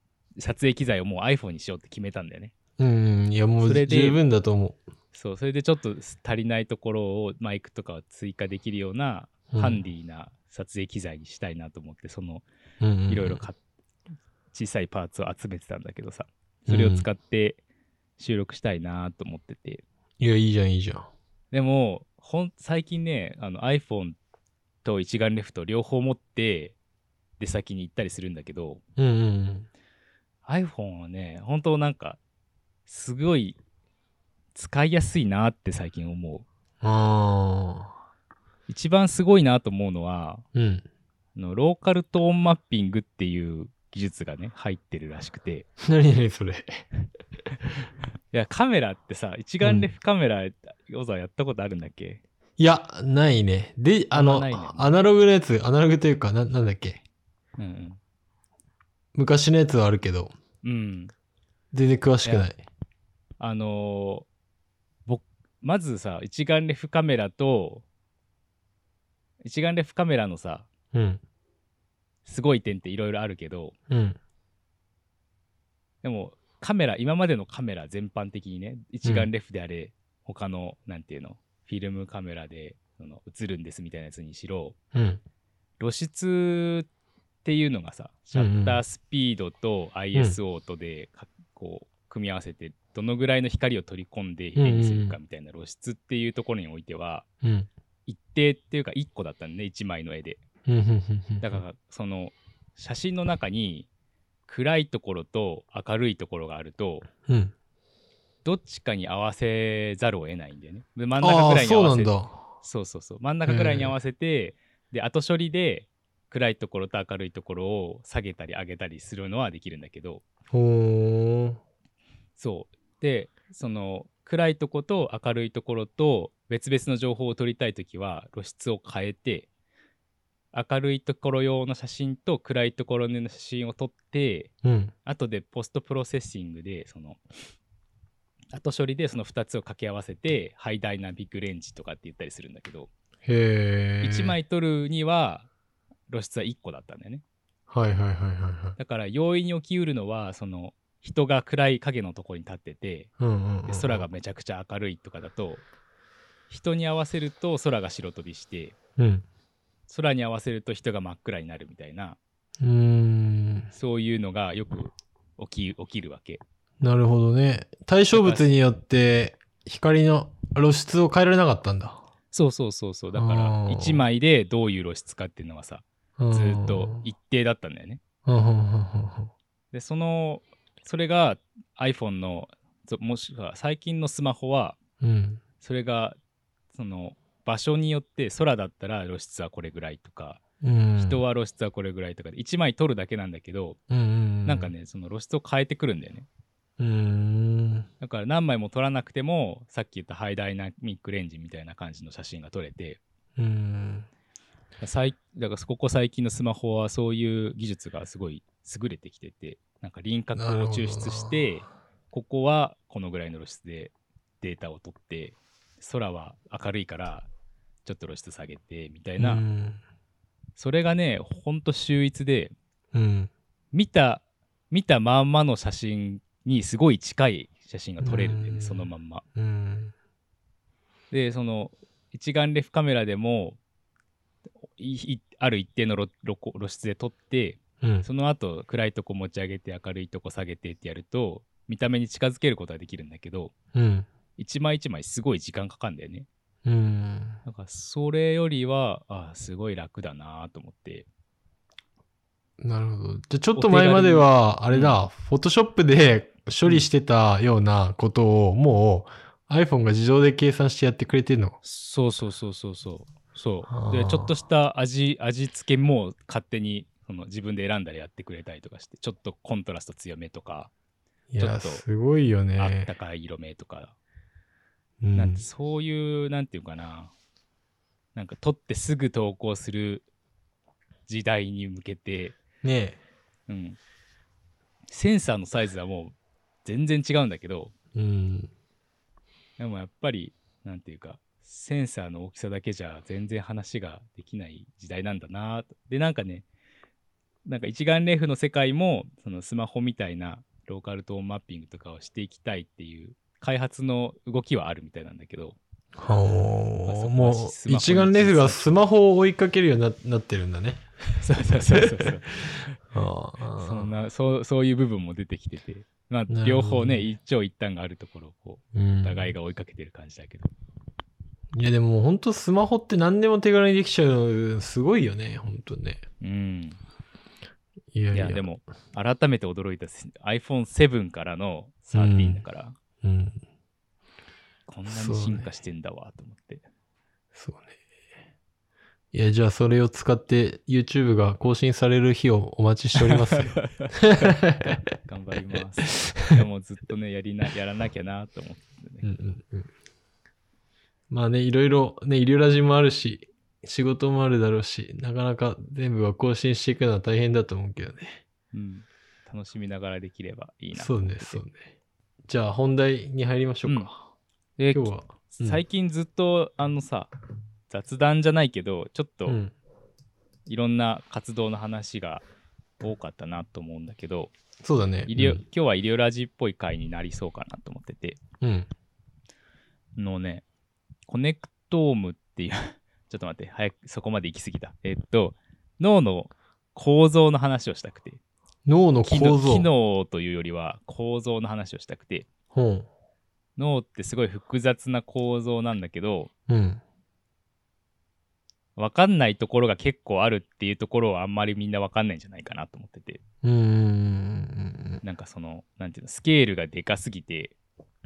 撮影機材をもう iPhone にしようって決めたんだよねうん。うん、いやもそうれで十分だと思そうそれでちょっと足りないところをマイクとかを追加できるようなうんハンディな撮影機材にしたいなと思ってそのう。うんうんうんいろいろ買っ小さいパーツを集めてたんだけどさそれを使って収録したいなと思ってて、いや、いいじゃん、いいじゃん。でもほん最近ねあの iPhone と一眼レフと両方持って出先に行ったりするんだけどうんうん iPhone はね本当なんかすごい使いやすいなって最近思ううん。ああ。一番すごいなと思うのはうん。 あのローカルトーンマッピングっていう技術がね入ってるらしくて何何それ。いやカメラってさ一眼レフカメラ、ヨザやったことあるんだっけいや、ないね。で、ああんの、まないねアナログのやつ、アナログというか、ななんだっけ。うん昔のやつはあるけど、うん、うん、全然詳しくない。あのーぼまずさ一眼レフカメラと一眼レフカメラのさうん。すごい点っていろいろあるけどうん。でもカメラ今までのカメラ全般的にね一眼レフであれ、他のなんていうのフィルムカメラでその映るんですみたいなやつにしろうん。露出っていうのがさシャッタースピードと ISO とでか、こう組み合わせてどのぐらいの光を取り込んで比例にするかみたいな露出っていうところにおいてはうん。一定っていうか1個だったんで1枚の絵でうん。うん。うんだからその写真の中に暗いところと明るいところがあるとうん。どっちかに合わせざるを得ないんだよねで真ん中あぐあー、らいにそ合うなわせんてだ。そうそうそう真ん中ぐらいに合わせて、で後処理で暗いところと明るいところを下げたり上げたりするのはできるんだけどほー。そうでその暗いとこと明るいところと別々の情報を撮りたい時は露出を変えて明るいところ用の写真と暗いところの写真を撮ってうん。後でポストプロセッシングでその後処理でその2つを掛け合わせてハイダイナミックレンジとかって言ったりするんだけどへえ。 1。枚取るには露出は1個だったんだよねはいはいはいはいはい。だから容易に起きうるのはその人が暗い影のとこに立っててうんうんうんうん。で空が。めちゃくちゃ明るいとかだと人に合わせると空が白飛びしてうん。空に合わせると人が真っ暗になるみたいなうーん。そういうのがよく起き起きるわけ。なるほどね。対象物によって光の露出を変えられなかったんだ。そうそうそうそうだかあらー1枚でどういう露出かっていうのはさうんずーっと一定だったんだよね。うんうんうんうんでそのそれが iPhone のぞもしくは最近のスマホはうんうん。それがその場所によって空だったら露出はこれぐらいとか、うん。人は、は露出はこれぐらいとかで1枚撮るだけなんだけど、うんうん、なんか。ねその露出を変えてくるんだよねうーん。だから何枚も撮らなくてもさっき言ったハイダイナミックレンジみたいな感じの写真が撮れてうん。最だからここ最近のスマホはそういう技術がすごい優れてきててなんか輪郭を抽出してここはこのぐらいの露出でデータを取って空は明るいからちょっと露出下げてみたいな、うん。それがねほんと秀逸でうん。見た見たまんまの写真にすごい近い写真が撮れるんだようんねそのまんまうん。でその一眼レフカメラでもいいある一定の露露光露出で撮ってうん。その後暗いとこ持ち上げて明るいとこ下げてってやると見た目に近づけることはできるんだけどうん。一枚一枚すごい時間かかるんだよねうん。なんかそれよりはあすごい楽だなと思ってなるほど。じゃあちょっと前までは、あれだ、フォトショップで処理してたようなことを、もう iPhone が自動で計算してやってくれてるの。そうそうそうそうそうそあうーでちょっとした味味付けも勝手にその自分で選んだりやってくれたりとかしてちょっとコントラスト強めとか、いちょや、っとすごいよね。あったかい色目とかうんなんてそういうなんていうかななんか撮ってすぐ投稿する時代に向けて、ねうん、センサーのサイズはもう全然違うんだけどえ。うん。でもやっぱりなんていうかセンサーの大きさだけじゃ全然話ができない時代なんだなとでなんかねなんか一眼レフの世界もそのスマホみたいなローカルトーンマッピングとかをしていきたいっていう開発の動きはあるみたいなんだ けどはあそあ、こはもスう、マホに一眼レフがスマホを追いかけるようにななってるんだね。そうそうそうそうそうああそんなそうそういう部分も出てきてて、まるほどあ、ね両方ね一長一短があるところをこうんうお互いが追いかけてる感じだけど、いや、でも本当スマホって何でも手軽にできちゃうの、すごいよね、本当ね。うん、いやいいや、やで。も改めて驚いた iPhone7 からのうん13だから、うん。こんなに進化してんだわと思って、そうね。いや、じゃあそれを使って YouTube が更新される日をお待ちしております よ。 頑張りますいやもうずっとねやりなやらなきゃなと思ってうね、んうんうんまあね、いろいろね、医療ラジもあるし、仕事もあるだろうし、なかなか全部は更新していくのは大変だと思うけどね。うん楽しみながらできればいいなとそう思ってねて、そうね。じゃあ本題に入りましょうか。で今日は。うん最近ずっとあのさ雑談じゃないけどちょっと、うん。いろんな活動の話が多かったなと思うんだけど、そうだね。医療今日は医療ラジっぽい回になりそうかなと思ってて、うん。うん。あのね、コネクトームっていう、 ちょっと待って、早くそこまで行き過ぎた。えっと、脳の構造の話をしたくて、脳の機構能造。機能というよりは構造の話をしたくて、うん。脳ってすごい複雑な構造なんだけど、うん。分かんないところが結構あるっていうところはあんまりみんな分かんないんじゃないかなと思ってて。うんうんうんうんなんかその、なんていうの、スケールがでかすぎて、